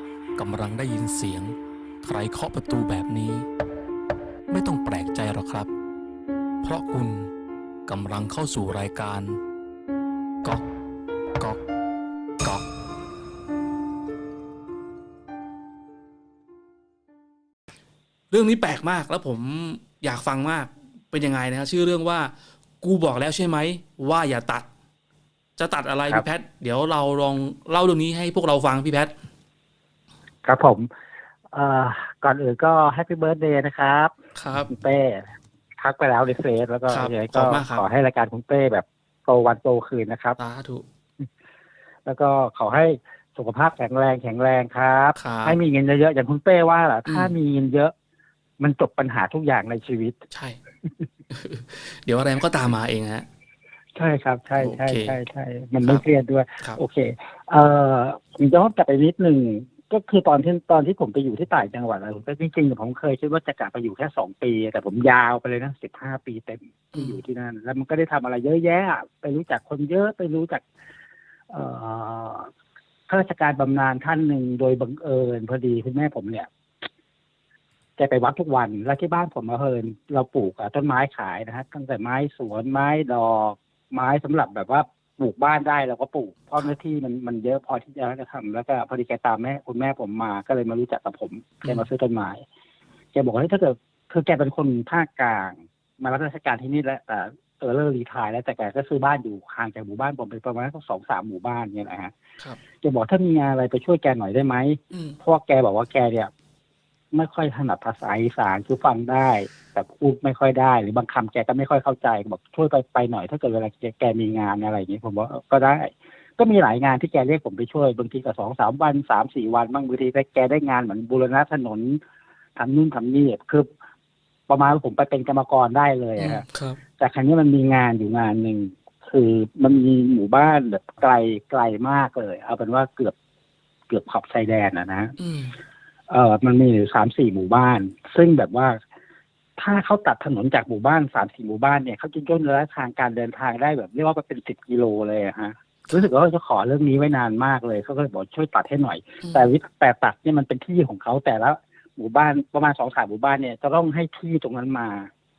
กำลังได้ยินเสียง ใครเคาะประตูแบบนี้ ไม่ต้องแปลกใจหรอกครับ เพราะคุณกำลังเข้าสู่รายการก๊อกก๊อกก๊อกเรื่องนี้แปลกมากแล้วผมอยากฟังมากเป็นยังไงนะครับชื่อเรื่องว่า กูบอกแล้วใช่ไหม ว่าอย่าตัด จะตัดอะไรครับพี่แพทเดี๋ยวเราลองเล่าเรื่องนี้ให้พวกเราฟังพี่แพทครับผมเอ่อก่อนอื่นก็แฮปปี้เบิร์ดเดย์นะครับ ครับคุณเป้ทักไปแล้วในเฟซแล้วก็ครับยังไงขอบก็คุณมากครับขอให้รายการคุณเป้แบบโตวันโตคืนนะครับสาธุแล้วก็ขอให้สุขภาพแข็งแรงแข็งแรงครับครับให้มีเงินเยอะๆอย่างคุณเป้ว่าแหละอืมถ้ามีเงินเยอะมันจบปัญหาทุกอย่างในชีวิต ใช่ เดี๋ยวอะไรมันก็ตามมาเองฮะ ใช่ครับใช่ใช่โอเคใช่ใช่มันไม่เครียดด้วย ครับ โอเค เอ่อผมย้อนกลับไปนิดหนึ่งก็คือตอนที่ตอนที่ผมไปอยู่ที่ต่างจังหวัดอะไรผมก็จริงๆผมเคยคิดว่าจะกลับไปอยู่แค่สองปี แต่ผมยาวไปเลยนะสิบห้าปีเต็มที่อยู่ที่นั่น แล้วมันก็ได้ทำอะไรเยอะแยะ ไปรู้จักคนเยอะไปรู้จัก เอ่อข้าราชการบำนาญท่านหนึ่งโดยบังเอิญพอดีคุณแม่ผมเนี่ย แกไปวัดทุกวัน แล้วที่บ้านผมมาเฮินเราปลูกอะต้นไม้ขายนะฮะตั้งแต่ไม้สวนไม้ดอก ไม้สำหรับแบบว่าปลูกบ้านได้เราก็ปลูกเพราะเนื้อที่มันมันเยอะพอที่จะทำแล้วก็พอดีแกตามแม่คุณแม่ผมมาก็เลยมารู้จักกับผมแกมาซื้อต้นไม้แกบอกว่าเฮ้ยถ้าเกิดคือแกเป็นคนภาคกลาง มารับราชการที่นี่แล้วแต่เออเลิกรีไทายแล้วแต่แกก็ซื้อบ้านอยู่ห่างจากหมู่บ้านผมไปประมาณสักสองสามหมู่บ้านเนี่ยนะฮะครับแกบอกถ้ามีงานอะไรไปช่วยแกหน่อยได้ไหมอืมเพราะว่าแกบอกว่าแกเนี่ย ไม่ค่อยถนัดภาษาอีสานคือฟังได้ แต่พูดไม่ค่อยได้ หรือบางคำแกก็ไม่ค่อยเข้าใจบอกช่วยไปไปหน่อยถ้าเกิดเวลาแกแกมีงานอะไรอย่างนี้ผมบอกเออก็ได้ ก็มีหลายงานที่แกเรียกผมไปช่วยบางทีก็สองสามวันสามสี่วันบางบางทีแกได้งานเหมือนบูรณะถนนทำนู่นทำนี่คือประมาณว่าผมไปเป็นกรรมกรได้เลยอะฮะครับ แต่ครั้งนี้มันมีงานอยู่งานหนึ่งคือมันมีหมู่บ้านแบบไกลไกลมากเลย เอาเป็นว่าเกือบเกือบขอบชายแดนอะนะอืม เออมันมีอยู่สามสี่หมู่บ้าน ซึ่งแบบว่า ถ้าเขาตัดถนนจากหมู่บ้านสามสี่หมู่บ้านเนี่ยเขาจะย่นระยะทางการเดินทางได้แบบเรียกว่าเป็นสิบกิโลเลยอะฮะรู้สึกว่าเขาจะขอเรื่องนี้ไว้นานมากเลยเขาก็เลยบอกช่วยตัดให้หน่อย แต่วิแต่ตัดเนี่ยมันเป็นที่ของเขาแต่ละหมู่บ้านประมาณสองสามหมู่บ้านเนี่ยจะต้องให้ที่ตรงนั้นมา